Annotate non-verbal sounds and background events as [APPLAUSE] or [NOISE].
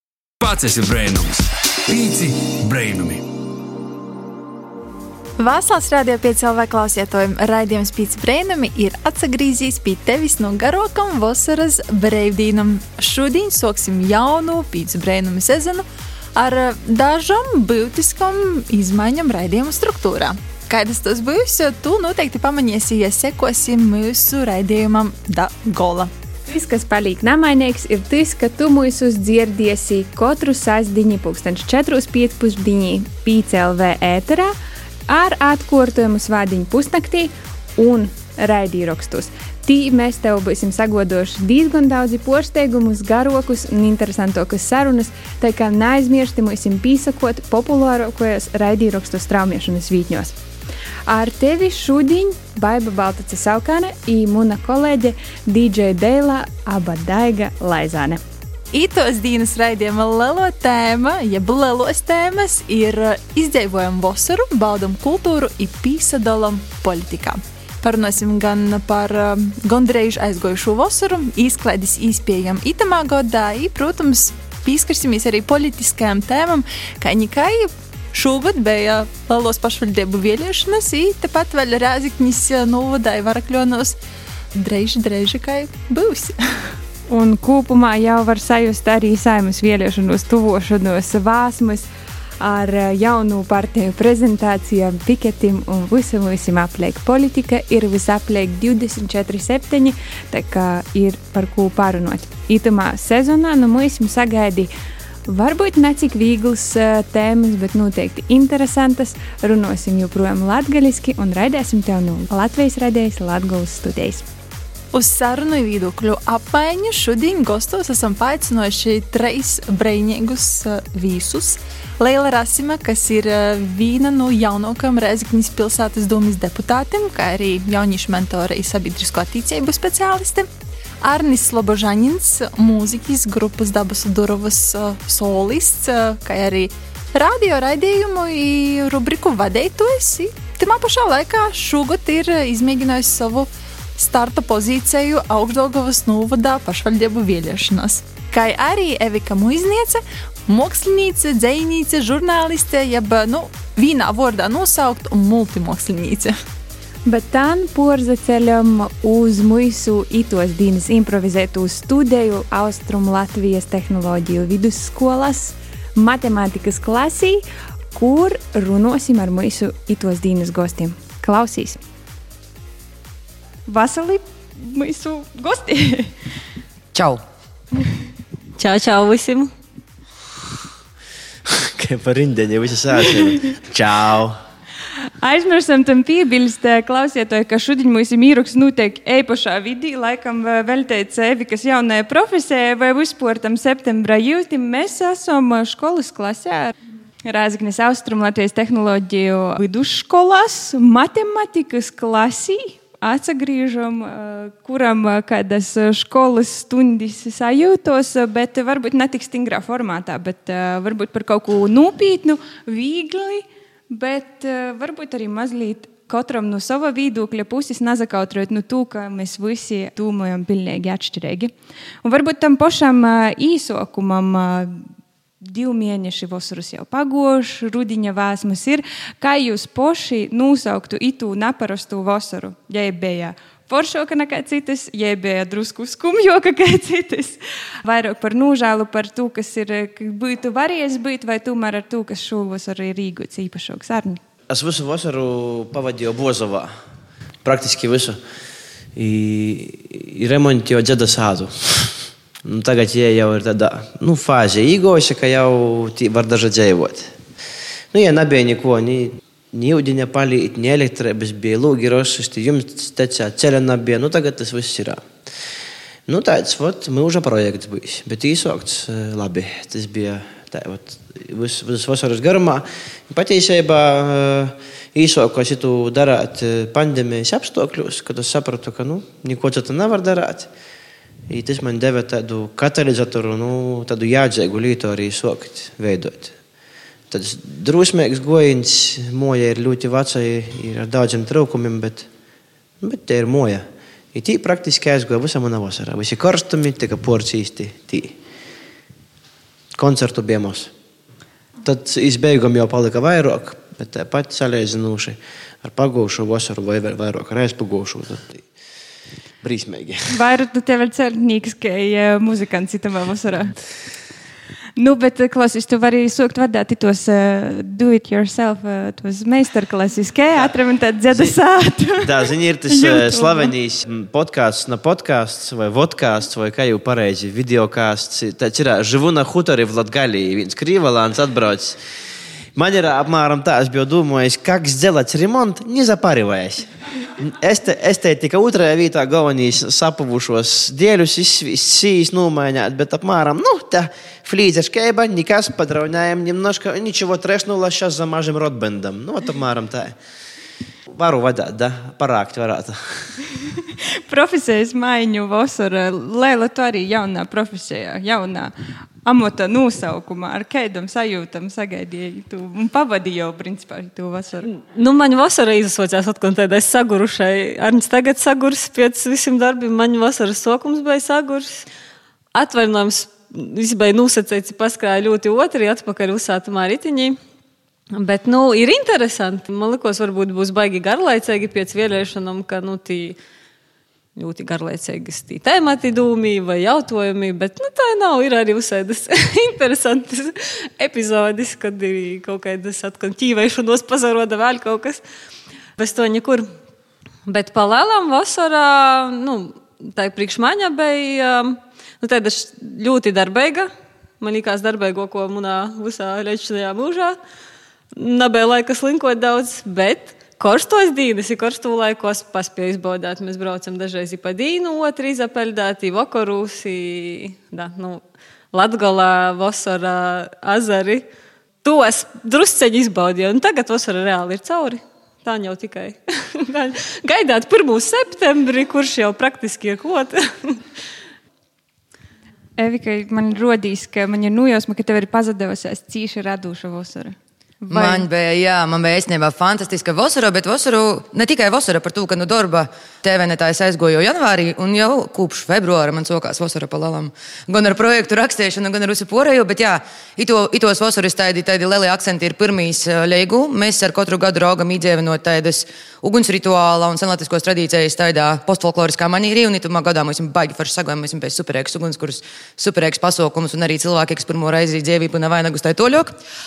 Pats esi brainums. Pīci brainumi. Vasals radio 5 LV klausietojuma raidījums Pēc brēnumi ir atsagrīzījis pie tevis no garokam vasaras brīvdīnam. Šodien soksim jaunu Pēc brēnumi sezonu ar dažām būtiskām izmaiņām raidījuma struktūrā. Kādas tas būs, tu noteikti pamanīsi, ja sekosim mūsu raidījumam da gola. Tas, kas paliek nemainīgs, ir tas, ka tu mūsu dzirdēsi katru sastāvdiņu, pūkstens 4,5 PCLV ēterā ar atkārtojumu svādiņu pusnaktī un raidījumrakstus. Tī mēs tev būsim sagodojuši diezgan daudz porsteigumus, garokus un interesantākas sarunas, tā kā neaizmirsti mums pīsakot populārākajos raidījumrakstu straumēšanas vītņos. Ar tevi šodien Baiba Baltace Saukāne un mana kolēģe DJ Deila Abadaiga Laizāne. Itos dienas raidījuma lielo tēma, jeb lielos tēmas, ir izdzīvojam vasaru, baudam kultūru un pīsadalam politikā. Parunāsim gan par gandrīz aizgojušo vasaru, izklaides īspējam itamā gadā, un, protams, pieskarsimies arī politiskajām tēmām, kā nekai Šogad bija Latvijas pašvaldību vēlēšanas, un tepat vēl Rēziknis novadāja Varakļonos. Dreiži, dreiži, kā būs. Un kopumā jau var sajust arī saimas vēlēšanos tuvošanos vāsmas ar jaunu partiju prezentācijām, piketim un visam visam apliek. Politika ir visapliek 24-7, tā kā ir par ko parunot. Itamā sezonā nu mums sagaidīja Varbūt ne cik vieglas uh, tēmas, bet noteikti interesantas. Runāsim joprojām latviešu un raidīsim tev no Latvijas radijas Latvijas studijas. Uz sarunu viedokļu apmaiņu šodien gastos esam paaicinājuši trīs brīvīgus vīsus. Leila Rasima, kas ir viena no jaunākajām Reizeknas pilsētas domas deputātiem, kā arī jauniešu mentore un sabiedrisko attīstību speciāliste. Arnis Slobožanins, mūziķis, grupas Dabas Durovas solists, kā arī radio raidījumu rubriku vadītājs. Timā pašā laikā šogad ir izmēģinājis savu starta pozīciju Augstdagovas novadā pašvaldību vēlēšanās. Kā arī Evika Muizniece, māksliniece, dzējniece, žurnāliste, jeb nu, vienā vārdā nosaukt un multimāksliniece. Bet tā porzaceļam uz mūsu itos dienas improvizētu studiju Austrum Latvijas tehnoloģiju vidusskolas matemātikas klasī, kur runāsim ar mūsu itos dienas gostiem. Klausīs! Vasarī mūsu gosti! [LAUGHS] Čau! Čau, čau visiem! [LAUGHS] Kā par rindiņu, visi sāsīja. Čau! Aizmirstam tam piebilst, klausieties, ka šodien mums ir īraks notiek e-pašā vidī, laikam veltēt sevi, kas jaunajā profesijā vai vispār tam septembra jūtim. Mēs esam skolas klasē. Rāzaknis Austrum Latvijas tehnoloģiju vidusskolās, matemātikas klasī. Atgriežam, kuram kādas skolas stundas sajūtos, bet varbūt ne tik stingrā formātā, bet varbūt par kaut ko nopietnu, viegli bet uh, varbūt arī mazliet katram no sava viedokļa puses nezakautrot no to, ka mēs visi domājam pilnīgi atšķirīgi. Un varbūt tam pašam uh, īsokumam. Uh, Divi mēneši vasaras jau pagoši, rudiņa vēsmas ir. Kā jūs paši nosauktu itu neparastu vasaru? Ja bija foršāka nekā citas, ja bija drusku skumjāka nekā citas. Vairāk par nožēlu par to, kas ir būtu varējis būt, vai tomēr ar to, kas šovasar ir rīkots īpašāks arni. Es visu vasaru pavadīju Bozovā. Praktiski visu. I, i remontēju dzeda sādu. Nu, tagad ja jau ir tāda nu, fāze īgoša, ka jau var dažādi dzīvot. Nu, ja nebija neko, ni Ni ūdeņa palīt, ni elektrības bija, lūgi rošišti, jums tecā ceļa nebija, nu tagad tas viss ir. Nu, tāds, vot, mūža projekts bijis, bet īsokts labi. Tas bija tā, vot, vis, vis vasaras garumā. Patiesībā īsoko šitu darāt pandēmijas apstākļos, kad es sapratu, ka, nu, neko citu nevar darāt. I tas man deva tādu katalizatoru, nu, tādu jādzīgu lietu arī sokt, veidot. Tāds drusmīgs gojiņš, moja ir ļoti veca, ir ar daudziem trūkumiem, bet, bet te ir moja. I tī praktiski aizgoja visa mana vasara. Visi karstumi, tika porcijas tī. Koncertu bija mums. Tad izbeigam jau palika vairāk, bet tāpat salīdzinoši ar pagūšu vasaru vai vairāk ar aizpagūšu. Tad brīsmīgi. Vairāk tu tev ir celtnieks, ka uh, muzikants itamā vasarā. [LAUGHS] Nu, bet, klausies, tu vari sūkt vadāt tos uh, do-it-yourself, uh, tos meistarklases, kā atremontēt dzeda sātu. [LAUGHS] Tā, zini, ir tas [LAUGHS] uh, slavenīs podkāsts, na podkāsts vai vodkāsts, vai kā jau pareizi, videokāsts. Tas ir Živu na hutori v Latgalī, viens krīvalāns atbrauc. Man ir apmēram tā, es biju domājis, kā zelats remonts, nezapārīvājis. Es te, es te tikai otrajā vietā galvenīs sapavušos dēļus, izsīs nomaināt, bet apmēram, nu, tā flīdze škēba, nekas padraunājam, немножко, ничего трешнуло, сейчас замажем ротбендом. Ну, вот apmēram tā. Varu vadīt, da, parākt varētu. [LAUGHS] profesijas maiņu vasarā. Lēla, tu arī jaunā profesijā, jaunā amata nosaukumā, ar kādam sajūtam sagaidīji tu un pavadīji jau, principā, to vasaru? Nu, man vasara izsaucās atkal tādai sagurušai. Arņš tagad sagurs pēc visiem darbiem, man vasaras sokums bija sagurs. Atvainojums izbeidz nosacīts, paskrāja ļoti otri atpakaļ uzsātumā ritiņī. Bet, nu, ir interesanti. Man liekas, varbūt būs baigi garlaicīgi pēc vēlēšanām, ka, nu, tī ļoti garlaicīgas tī tēmati dūmī vai jautājumi, bet, nu, tā nav. Ir arī uzsēdas [LAUGHS] interesantas epizodes, kad ir kaut kādas atkal ķīvēšanos pazaroda vēl kaut kas. Bez to nekur. Bet palēlām vasarā, nu, tā priekš maņa bija, nu, tāda ļoti darbīga. Man liekas, darbīgo, ko manā visā leģislajā mūžā. Nebija laika slinkot daudz, bet karstos dienas, ir karsto laikos paspēju izbaudīt. Mēs braucam dažreiz pa dīnu, otru izapeldēt, vakarūs, da, nu, Latgalā, vasarā, azari. Tos drusceļi izbaudīju, un tagad vasara reāli ir cauri. Tā jau tikai [LAUGHS] gaidāt 1. septembrī, kurš jau praktiski ir klāts. [LAUGHS] Evika, man rodīs, ka man ir nojausma, ka tev ir pazadevusies cīša radoša vasara. Vai? Man bija, jā, man bija īstenībā fantastiska vasara, bet vasaru, ne tikai vasara par to, ka no nu, darba TVNetājs aizgoju janvārī, un jau kopš februāra man sokās vasara pa lalam. Gan ar projektu rakstīšanu, gan ar visu pārējo, bet jā, ito, itos vasaras tādi, tādi lielie akcenti ir pirmīs leigu. Mēs ar katru gadu raugam iedzīvinot tādas ugunsrituāla un senlatiskos tradīcijas tādā postfolkloriskā manīrī, un itumā gadā mums ir baigi forši sagojumi, mēs esam pēc superēks ugunskuras, superēks pasaukums, un arī cilvēki, kas pirmo reizi dzīvību nevainagus tai toļok.